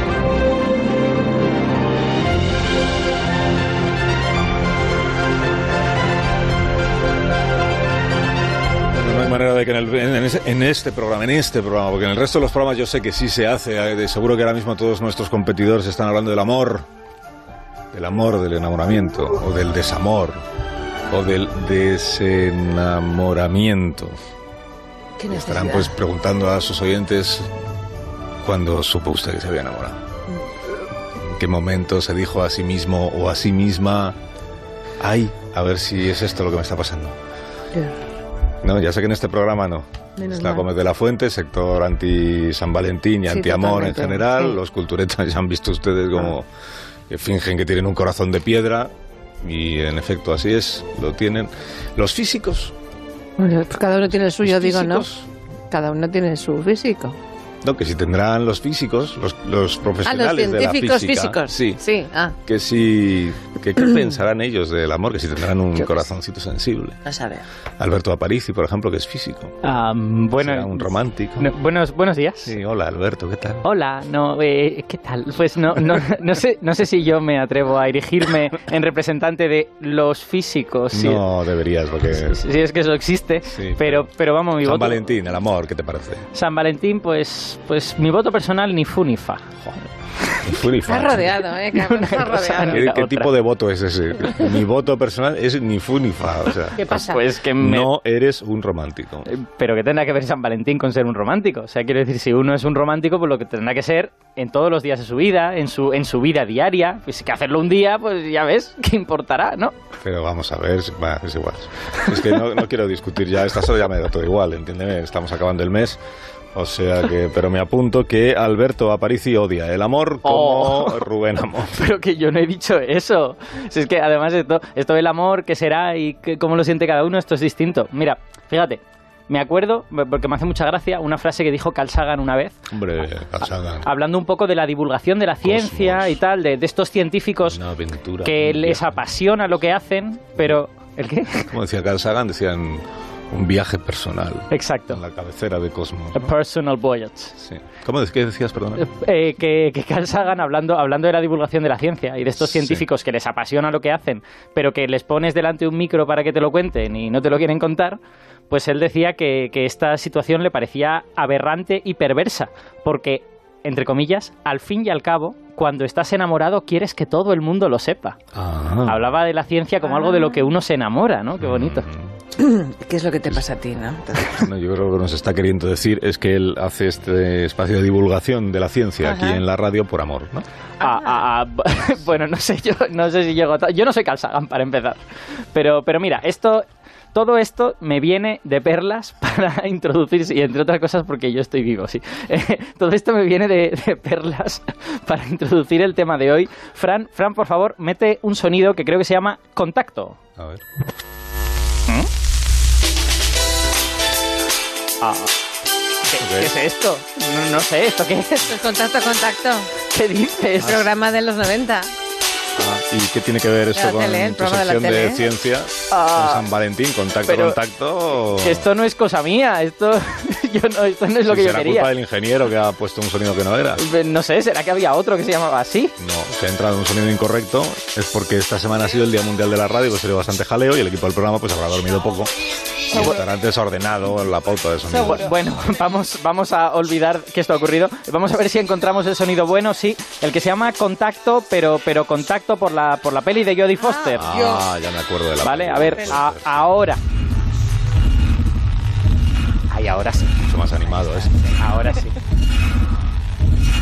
manera de que en, este programa, en este programa, porque en el resto de los programas yo sé que sí se hace, eh, seguro que ahora mismo todos nuestros competidores están hablando del amor, del amor, del enamoramiento, o del desamor, o del desenamoramiento. Estarán pues preguntando a sus oyentes cuándo supo usted que se había enamorado. ¿En qué momento se dijo a sí mismo o a sí misma, ay, a ver si es esto lo que me está pasando? No, ya sé que en este programa no. Está Gómez de la Fuente, sector anti-San Valentín y anti-amor en general. Los culturetas ya han visto ustedes como que fingen que tienen un corazón de piedra y en efecto así es, lo tienen. Los físicos. Bueno, pues cada uno tiene el suyo, digo, ¿no? Cada uno tiene su físico. No, que si tendrán los físicos, los, los profesionales ah, los científicos de la física, físicos. Sí, sí ah. que si que, ¿qué pensarán ellos del amor? Que si tendrán un corazoncito sensible. A saber. Alberto Aparici, por ejemplo, que es físico. Um, bueno, un romántico. buenos, buenos días. Sí, hola Alberto, ¿qué tal? Hola, no, eh, ¿qué tal? Pues no, no, no, sé, no sé si yo me atrevo a erigirme en representante de los físicos. No, deberías, porque... Si, es que eso existe, pero, pero vamos, mi San voto... San Valentín, el amor, ¿qué te parece? San Valentín, pues, pues mi voto personal ni fu ni fa. Está rodeado, ¿eh? Está rodeado. ¿Qué, tipo de voto es ese? Mi voto personal es ni fu ni fa. O sea, ¿Qué pasa? Pues que no eres un romántico. Eh, pero que tendrá que ver San Valentín con ser un romántico. O sea, quiero decir, si uno es un romántico, pues lo que tendrá que ser en todos los días de su vida, en su, en su vida diaria. Pues que hacerlo un día, pues ya ves, ¿qué importará, no? Pero vamos a ver, es igual. Es que no, no quiero discutir ya, esta solo ya me da todo igual, entiéndeme, estamos acabando el mes. O sea que, pero me apunto que Alberto Aparici odia el amor como oh. Rubén Amor. Pero que yo no he dicho eso. Si es que además esto, esto del amor, qué será y cómo lo siente cada uno, esto es distinto. Mira, fíjate, me acuerdo, porque me hace mucha gracia, una frase que dijo Carl Sagan una vez. Hombre, Carl Sagan. Hablando un poco de la divulgación de la ciencia y tal, de, estos científicos que les apasiona lo que hacen, pero... ¿El qué? Como decía Carl Sagan, decían un viaje personal. Exacto. En la cabecera de Cosmos. A personal voyage. Sí. ¿Cómo qué decías, perdón? Eh, que, que Carl Sagan, hablando, hablando de la divulgación de la ciencia y de estos científicos que les apasiona lo que hacen, pero que les pones delante un micro para que te lo cuenten y no te lo quieren contar, pues él decía que, que esta situación le parecía aberrante y perversa, porque entre comillas, al fin y al cabo, cuando estás enamorado quieres que todo el mundo lo sepa. Ah. Hablaba de la ciencia como algo de lo que uno se enamora, ¿no? Qué bonito. Mm. ¿Qué es lo que te pasa a ti, no? yo creo que lo que nos está queriendo decir es que él hace este espacio de divulgación de la ciencia aquí en la radio por amor, ¿no? Ah, ah, ah, bueno, no sé yo, no sé si llego a Yo no soy Calzagan para empezar, pero, pero mira, esto todo esto me viene de perlas para introducir, y entre otras cosas porque yo estoy vivo, sí. todo esto me viene de, perlas para introducir el tema de hoy. Fran, Fran, por favor, mete un sonido que creo que se llama contacto. A ver. ¿Mm? Ah. ¿Qué, es esto? No, sé, ¿esto qué es? Pues contacto, contacto. ¿Qué dices? programa de los 90. Ah, ¿Y qué tiene que ver eso con la tu sección de, ciencia? Ah, San Valentín, contacto, contacto. esto no es cosa mía, esto, yo no, esto no es lo que yo quería. ¿Será culpa del ingeniero que ha puesto un sonido que no era? No sé, ¿será que había otro que se llamaba así? No, se ha entrado un sonido incorrecto. Es porque esta semana ha sido el Día Mundial de la Radio, pues sería bastante jaleo y el equipo del programa pues habrá dormido poco. Estará desordenado la pauta de sonido. Bueno, vamos, vamos a olvidar que esto ha ocurrido. Vamos a ver si encontramos el sonido bueno, sí. El que se llama Contacto, pero, pero Contacto por la, por la peli de Jodie Foster. Ah, ya me acuerdo de la Vale, a ver, ahora. Ay, ahora sí. Mucho más animado, ¿eh? Ahora sí.